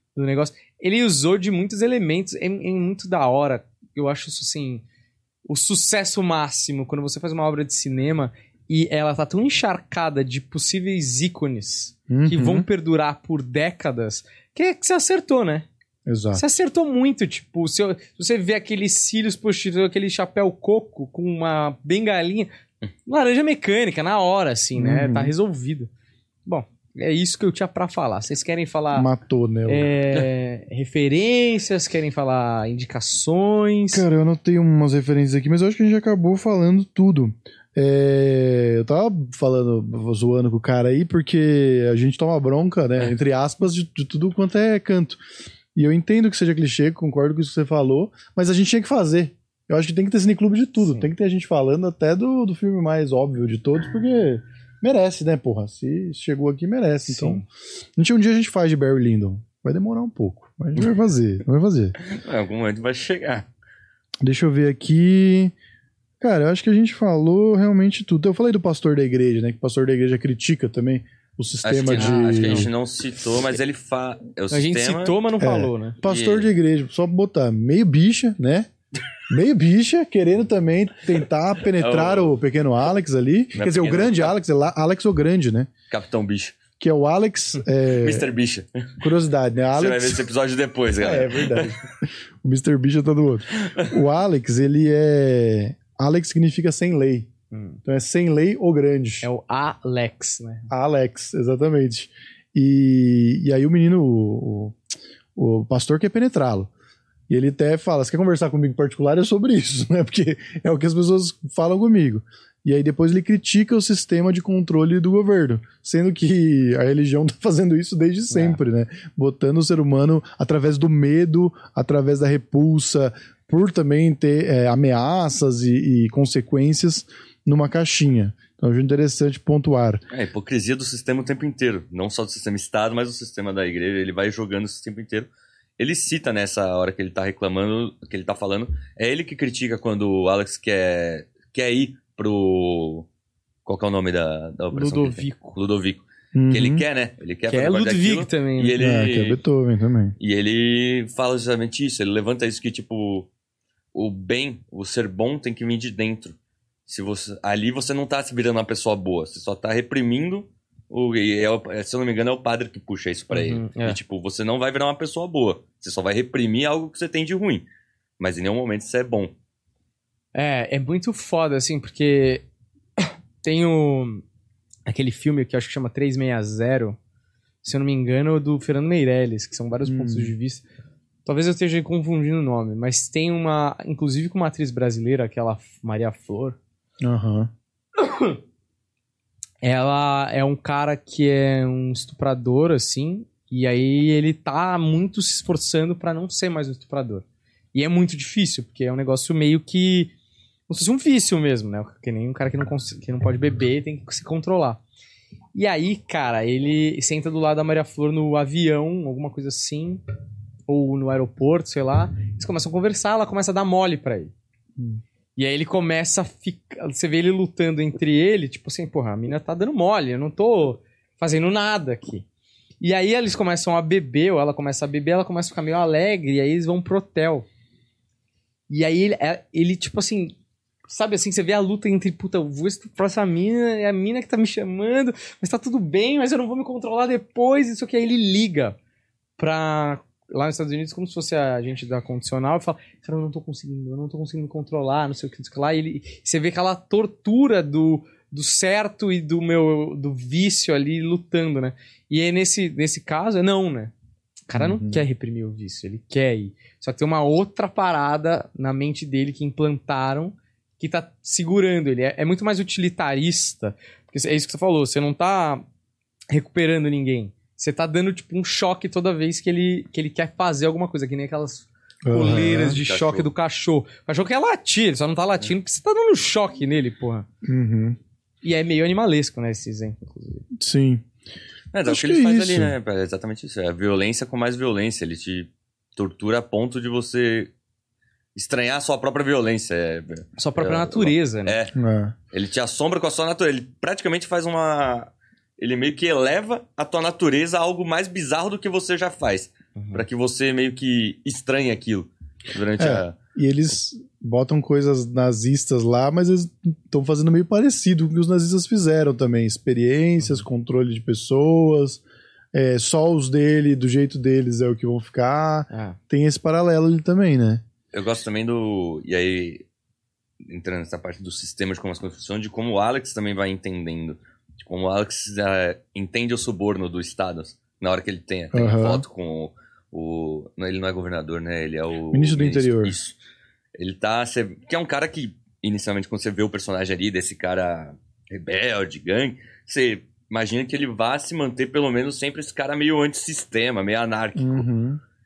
do negócio. Ele usou de muitos elementos. É, é muito da hora. Eu acho isso assim. O sucesso máximo quando você faz uma obra de cinema e ela tá tão encharcada de possíveis ícones que Uhum. vão perdurar por décadas que, que você acertou, né? Exato. Você acertou muito, tipo, se, você vê aqueles cílios postiços, aquele chapéu coco com uma bengalinha, laranja mecânica, na hora, assim, né? Uhum. Tá resolvido. Bom, é isso que eu tinha pra falar. Vocês querem falar Matou, né? é, referências, querem falar indicações? Cara, eu anotei umas referências aqui, mas eu acho que a gente acabou falando tudo. É, eu tava falando, zoando com o cara aí, porque a gente toma bronca, né? Entre aspas, de, de tudo quanto é canto. E eu entendo que seja clichê, concordo com isso que você falou, mas a gente tinha que fazer. Eu acho que tem que ter cineclube de tudo. Sim. Tem que ter gente falando até do, do filme mais óbvio de todos, porque merece, né, porra? Se chegou aqui, merece. Então, Sim. a gente um dia a gente faz de Barry Lyndon. Vai demorar um pouco, mas a gente vai fazer, vai fazer. Em algum momento vai chegar. Deixa eu ver aqui. Cara, eu acho que a gente falou realmente tudo. Eu falei do pastor da igreja, né? Que o pastor da igreja critica também o Acho sistema que, de. acho que a gente não citou, mas ele fala. É A gente sistema... citou, mas não falou, né? Pastor E- de igreja, só botar meio bicha, né? Meio bicha, querendo também tentar penetrar É o- o pequeno Alex ali. Não é Quer dizer, o grande tá? Alex, é lá- Alex o Grande, né? Capitão Bicho. Que é o Alex. é, Mr. Bicha. curiosidade, né? Você vai ver Alex. esse episódio depois, É, galera. é verdade. o Mr. Bicha tá do outro. O Alex, ele é. Alex significa sem lei. Hum. Então é sem lei ou grande. É o Alex, né? Alex, exatamente. E, e aí o menino, o, o, o pastor quer penetrá-lo. E ele até fala: você quer conversar comigo em particular? É sobre isso, né? Porque é o que as pessoas falam comigo. E aí depois ele critica o sistema de controle do governo, sendo que a religião tá fazendo isso desde sempre, né? Botando o ser humano através do medo, através da repulsa, por também ter é, ameaças e, e consequências numa caixinha. Então acho interessante pontuar. É a hipocrisia do sistema o tempo inteiro. Não só do sistema Estado, mas do sistema da igreja. Ele vai jogando isso o tempo inteiro. Ele cita nessa hora que ele tá reclamando, que ele tá falando. É ele que critica quando o Alex quer, quer ir pro. Qual que é o nome da, da operação? que ele tem? Ludovico. Ludovico. Uhum. Que ele quer, né? Ele quer Que é Ludwig também. E né? ele, É, que é Beethoven também. e ele fala justamente isso. Ele levanta isso que, tipo, o bem, o ser bom tem que vir de dentro. Se você, ali você não tá se virando uma pessoa boa, você só tá reprimindo. O, e é é, se eu não me engano, é o padre que puxa isso pra Uhum, ele. é. E, tipo, você não vai virar uma pessoa boa. Você só vai reprimir algo que você tem de ruim. Mas em nenhum momento isso é bom. É, é muito foda, assim, porque tem o... aquele filme que eu acho que chama 360, se eu não me engano, do Fernando Meirelles, que são vários Hum. pontos de vista. Talvez eu esteja confundindo o nome, mas tem uma, inclusive com uma atriz brasileira, aquela Maria Flor, Aham. ela é um cara que é um estuprador, assim, e aí ele tá muito se esforçando pra não ser mais um estuprador. E é muito difícil, porque é um negócio meio que. Como se fosse um vício mesmo, né? Que nem um cara que não, que não pode beber tem que se controlar. E aí, cara, ele senta do lado da Maria Flor no avião, alguma coisa assim, ou no aeroporto, sei lá. Eles começam a conversar, ela começa a dar mole pra ele. Hum. E aí ele começa a ficar. Você vê ele lutando entre ele, tipo assim, porra, a mina tá dando mole, eu não tô fazendo nada aqui. E aí eles começam a beber, ou ela começa a beber, ela começa a ficar meio alegre, e aí eles vão pro hotel. E aí ele, é- ele tipo assim, sabe assim, você vê a luta entre, puta, eu vou estuprar essa mina, é a mina que tá me chamando, mas tá tudo bem, mas eu não vou me controlar depois, isso que aí ele liga pra lá nos Estados Unidos como se fosse a gente da condicional e fala, cara, eu não tô conseguindo, eu não tô conseguindo controlar, não sei o que, não sei o que lá, e ele, você vê aquela tortura do, do certo e do meu, do vício ali lutando, né? E aí nesse, nesse caso, é não, né? O cara não Uhum. quer reprimir o vício, ele quer ir. Só que tem uma outra parada na mente dele que implantaram que tá segurando ele. É, é muito mais utilitarista. Porque é isso que você falou, você não tá recuperando ninguém. Você tá dando, tipo, um choque toda vez que ele, que ele quer fazer alguma coisa, que nem aquelas coleiras de Cachorro. choque do cachorro. O cachorro quer latir, ele só não tá latindo porque você tá dando choque nele, porra. Uhum. E é meio animalesco, né, esse exemplo, inclusive. Sim. É, é o Acho que ele que é faz isso. ali, né? É exatamente isso. É a violência com mais violência. Ele te tortura a ponto de você estranhar a sua própria violência. É, Sua própria É, natureza, né? é, É. ele te assombra com a sua natureza. Ele praticamente faz uma. Ele meio que eleva a tua natureza a algo mais bizarro do que você já faz. Uhum. Pra que você meio que estranhe aquilo durante É. a. E eles botam coisas nazistas lá, mas eles estão fazendo meio parecido com o que os nazistas fizeram também. Experiências, controle de pessoas, é, só os dele, do jeito deles é o que vão ficar. Ah, Tem esse paralelo ali também, né? Eu gosto também do. E aí, entrando nessa parte do sistema de como as coisas funcionam, de como o Alex também vai entendendo. Como o Alex eh, entende o suborno do Estado. Na hora que ele tem, tem uma foto com o. o- ele não é governador, né? Ele é o. Ministro do Interior. Isso. Ele tá. cê- que é um cara que, inicialmente, quando você vê o personagem ali, desse cara rebelde, gangue, você imagina que ele vá se manter, pelo menos, sempre esse cara meio antissistema, meio anárquico. Uhum.